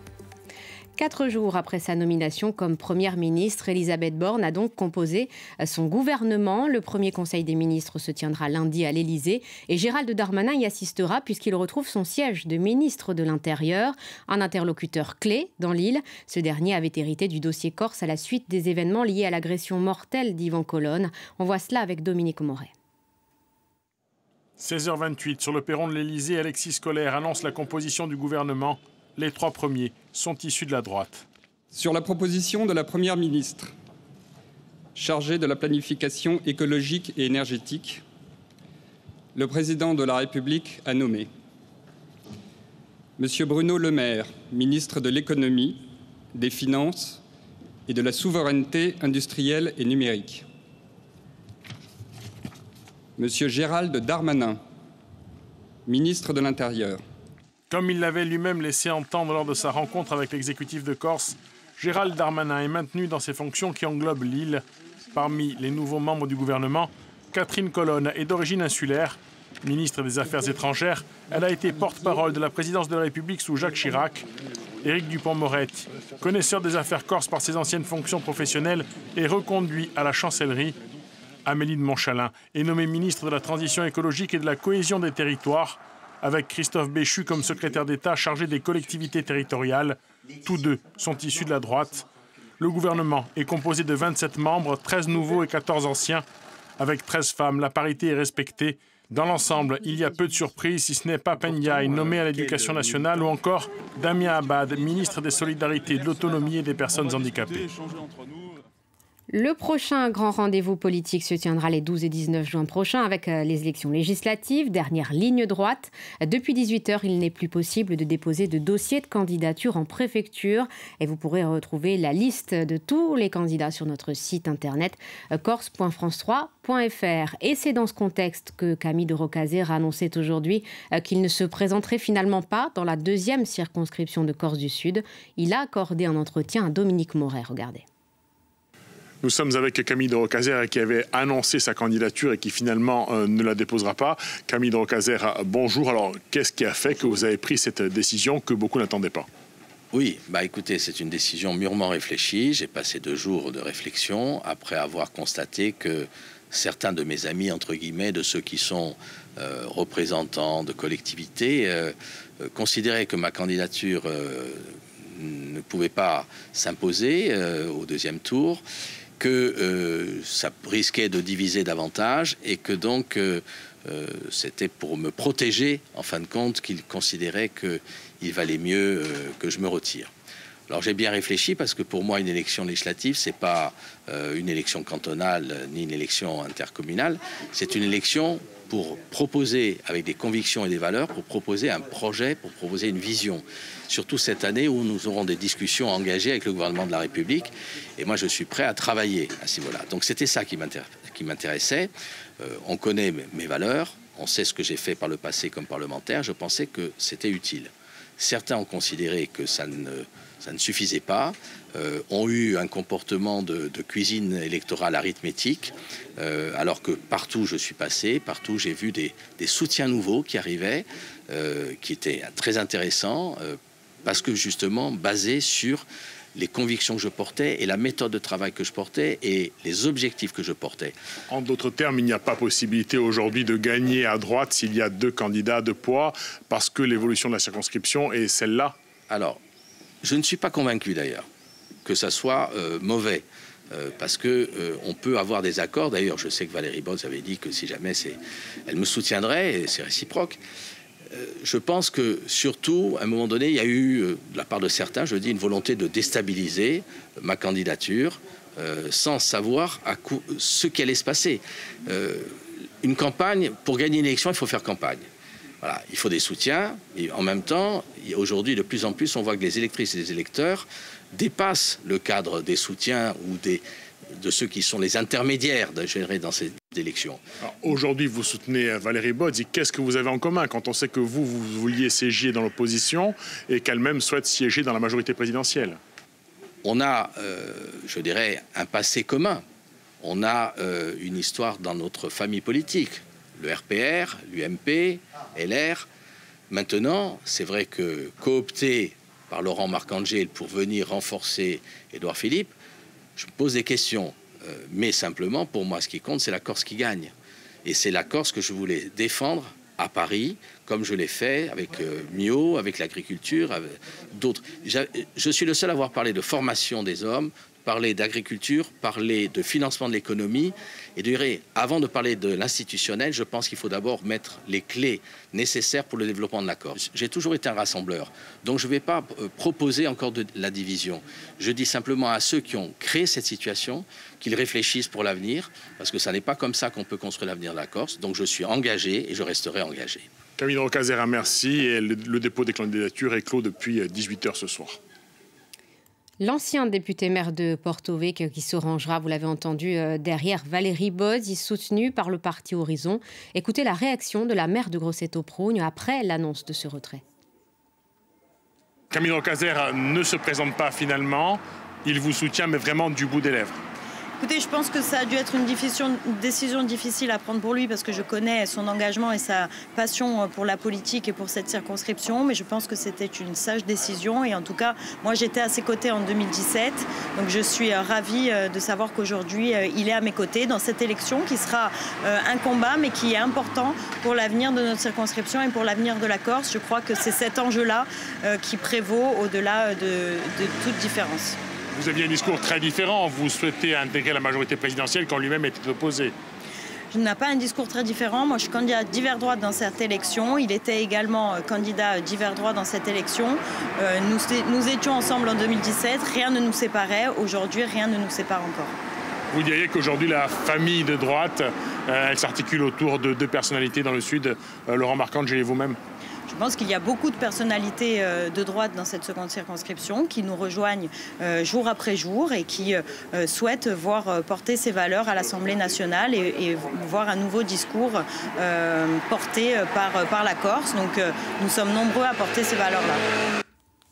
Quatre jours après sa nomination comme Première ministre, Elisabeth Borne a donc composé son gouvernement. Le premier Conseil des ministres se tiendra lundi à l'Élysée et Gérald Darmanin y assistera puisqu'il retrouve son siège de ministre de l'Intérieur, un interlocuteur clé dans l'île. Ce dernier avait hérité du dossier Corse à la suite des événements liés à l'agression mortelle d'Yvan Colonne. On voit cela avec Dominique Moret. 16h28, sur le perron de l'Élysée, Alexis Scolaire annonce la composition du gouvernement. Les trois premiers sont issus de la droite. Sur la proposition de la Première ministre, chargée de la planification écologique et énergétique, le président de la République a nommé Monsieur Bruno Le Maire, ministre de l'économie, des finances et de la souveraineté industrielle et numérique. Monsieur Gérald Darmanin, ministre de l'Intérieur. Comme il l'avait lui-même laissé entendre lors de sa rencontre avec l'exécutif de Corse, Gérald Darmanin est maintenu dans ses fonctions qui englobent l'île. Parmi les nouveaux membres du gouvernement, Catherine Colonne est d'origine insulaire. Ministre des Affaires étrangères, elle a été porte-parole de la présidence de la République sous Jacques Chirac. Éric Dupont-Moretti, connaisseur des affaires corses par ses anciennes fonctions professionnelles, est reconduit à la chancellerie. Amélie de Montchalin est nommée ministre de la Transition écologique et de la cohésion des territoires avec Christophe Béchu comme secrétaire d'État chargé des collectivités territoriales. Tous deux sont issus de la droite. Le gouvernement est composé de 27 membres, 13 nouveaux et 14 anciens. Avec 13 femmes, la parité est respectée. Dans l'ensemble, il y a peu de surprises, si ce n'est pas Ndiaye, nommé à l'éducation nationale, ou encore Damien Abad, ministre des Solidarités, de l'Autonomie et des Personnes handicapées. Le prochain grand rendez-vous politique se tiendra les 12 et 19 juin prochains avec euh, les élections législatives, dernière ligne droite. Depuis 18h, il n'est plus possible de déposer de dossier de candidature en préfecture et vous pourrez retrouver la liste de tous les candidats sur notre site internet euh, corse.france3.fr. Et c'est dans ce contexte que Camille de Rocazer a annoncé aujourd'hui euh, qu'il ne se présenterait finalement pas dans la deuxième circonscription de Corse du Sud. Il a accordé un entretien à Dominique Moret. Regardez. Nous sommes avec Camille de qui avait annoncé sa candidature et qui finalement euh, ne la déposera pas. Camille de bonjour. Alors, qu'est-ce qui a fait que vous avez pris cette décision que beaucoup n'attendaient pas? Oui, bah écoutez, c'est une décision mûrement réfléchie. J'ai passé deux jours de réflexion après avoir constaté que certains de mes amis, entre guillemets, de ceux qui sont euh, représentants de collectivités, euh, considéraient que ma candidature ne pouvait pas s'imposer au deuxième tour que euh, ça risquait de diviser davantage et que donc euh, euh, c'était pour me protéger, en fin de compte, qu'il considérait qu'il valait mieux que je me retire. Alors j'ai bien réfléchi parce que pour moi une élection législative c'est pas une élection cantonale ni une élection intercommunale, c'est une élection pour proposer avec des convictions et des valeurs, pour proposer un projet, pour proposer une vision surtout cette année où nous aurons des discussions engagées avec le gouvernement de la République. Et moi, je suis prêt à travailler à ce niveau-là. Donc c'était ça qui m'intéressait. Euh, on connaît mes valeurs, on sait ce que j'ai fait par le passé comme parlementaire. Je pensais que c'était utile. Certains ont considéré que ça ne, ça ne suffisait pas, euh, ont eu un comportement de, cuisine électorale arithmétique, euh, alors que partout je suis passé, partout j'ai vu des, soutiens nouveaux qui arrivaient, qui étaient très intéressants parce que justement basé sur les convictions que je portais et la méthode de travail que je portais et les objectifs que je portais. En d'autres termes, il n'y a pas possibilité aujourd'hui de gagner à droite s'il y a deux candidats de poids parce que l'évolution de la circonscription est celle-là? Alors, je ne suis pas convaincu d'ailleurs que ça soit euh, mauvais. Euh, parce que euh, peut avoir des accords. D'ailleurs, je sais que Valérie Botz avait dit que si jamais elle me soutiendrait, c'est réciproque. je pense que surtout, à un moment donné, il y a eu, de la part de certains, je dis, une volonté de déstabiliser ma candidature sans savoir ce qui allait se passer. une campagne, pour gagner une élection, il faut faire campagne. Voilà, il faut des soutiens. Et en même temps, aujourd'hui, de plus en plus, on voit que les électrices et les électeurs dépassent le cadre des soutiens ou des, de ceux qui sont les intermédiaires de gérer dans ces élections. Aujourd'hui, vous soutenez Valérie Bodz. Qu'est-ce que vous avez en commun quand on sait que vous, vous vouliez siéger dans l'opposition et qu'elle-même souhaite siéger dans la majorité présidentielle? On a, euh, je dirais, un passé commun. On a euh, une histoire dans notre famille politique le RPR, l'UMP, LR. Maintenant, c'est vrai que coopté par Laurent Marcangel pour venir renforcer Édouard Philippe, je me pose des questions. Euh, mais simplement, pour moi, ce qui compte, c'est la Corse qui gagne. Et c'est la Corse que je voulais défendre à Paris, comme je l'ai fait avec euh, Mio, avec l'agriculture, d'autres. Je suis le seul à avoir parlé de formation des hommes, parler d'agriculture, parler de financement de l'économie. Et de, avant de parler de l'institutionnel, je pense qu'il faut d'abord mettre les clés nécessaires pour le développement de l'accord. J'ai toujours été un rassembleur, donc je ne vais pas euh, proposer encore de la division. Je dis simplement à ceux qui ont créé cette situation qu'ils réfléchissent pour l'avenir, parce que ce n'est pas comme ça qu'on peut construire l'avenir de la Corse. Donc je suis engagé et je resterai engagé. Camille Rocazera, merci. Le dépôt des candidatures est clos depuis 18h euh, ce soir. L'ancien député maire de Porto Vecchio qui se rangera, vous l'avez entendu, euh, derrière Valérie Boz, soutenu par le parti Horizon. Écoutez la réaction de la maire de Grosseto-Prougne après l'annonce de ce retrait. Camille Rocazer ne se présente pas finalement. Il vous soutient, mais vraiment du bout des lèvres. Écoutez, je pense que ça a dû être une, décision difficile à prendre pour lui parce que je connais son engagement et sa passion pour la politique et pour cette circonscription, mais je pense que c'était une sage décision. Et en tout cas, moi j'étais à ses côtés en 2017, donc je suis euh, ravie euh, de savoir qu'aujourd'hui euh, il est à mes côtés dans cette élection qui sera un combat mais qui est important pour l'avenir de notre circonscription et pour l'avenir de la Corse. Je crois que c'est cet enjeu-là qui prévaut au-delà de, de toute différence vous aviez un discours très différent. Vous souhaitez intégrer la majorité présidentielle quand lui-même était opposé. Je n'ai pas un discours très différent. Moi, je suis candidat divers droite dans cette élection. Il était également euh, candidat divers droit dans cette élection. Euh, nous, nous étions ensemble en 2017. Rien ne nous séparait. Aujourd'hui, rien ne nous sépare encore. Vous diriez qu'aujourd'hui, la famille de droite, euh, elle s'articule autour de deux personnalités dans le Sud, Laurent Marcangeli et vous-même? Je pense qu'il y a beaucoup de personnalités euh, de droite dans cette seconde circonscription qui nous rejoignent euh, jour après jour et qui euh, souhaitent voir porter ces valeurs à l'Assemblée nationale et, voir un nouveau discours porté par, par la Corse. Donc nous sommes nombreux à porter ces valeurs-là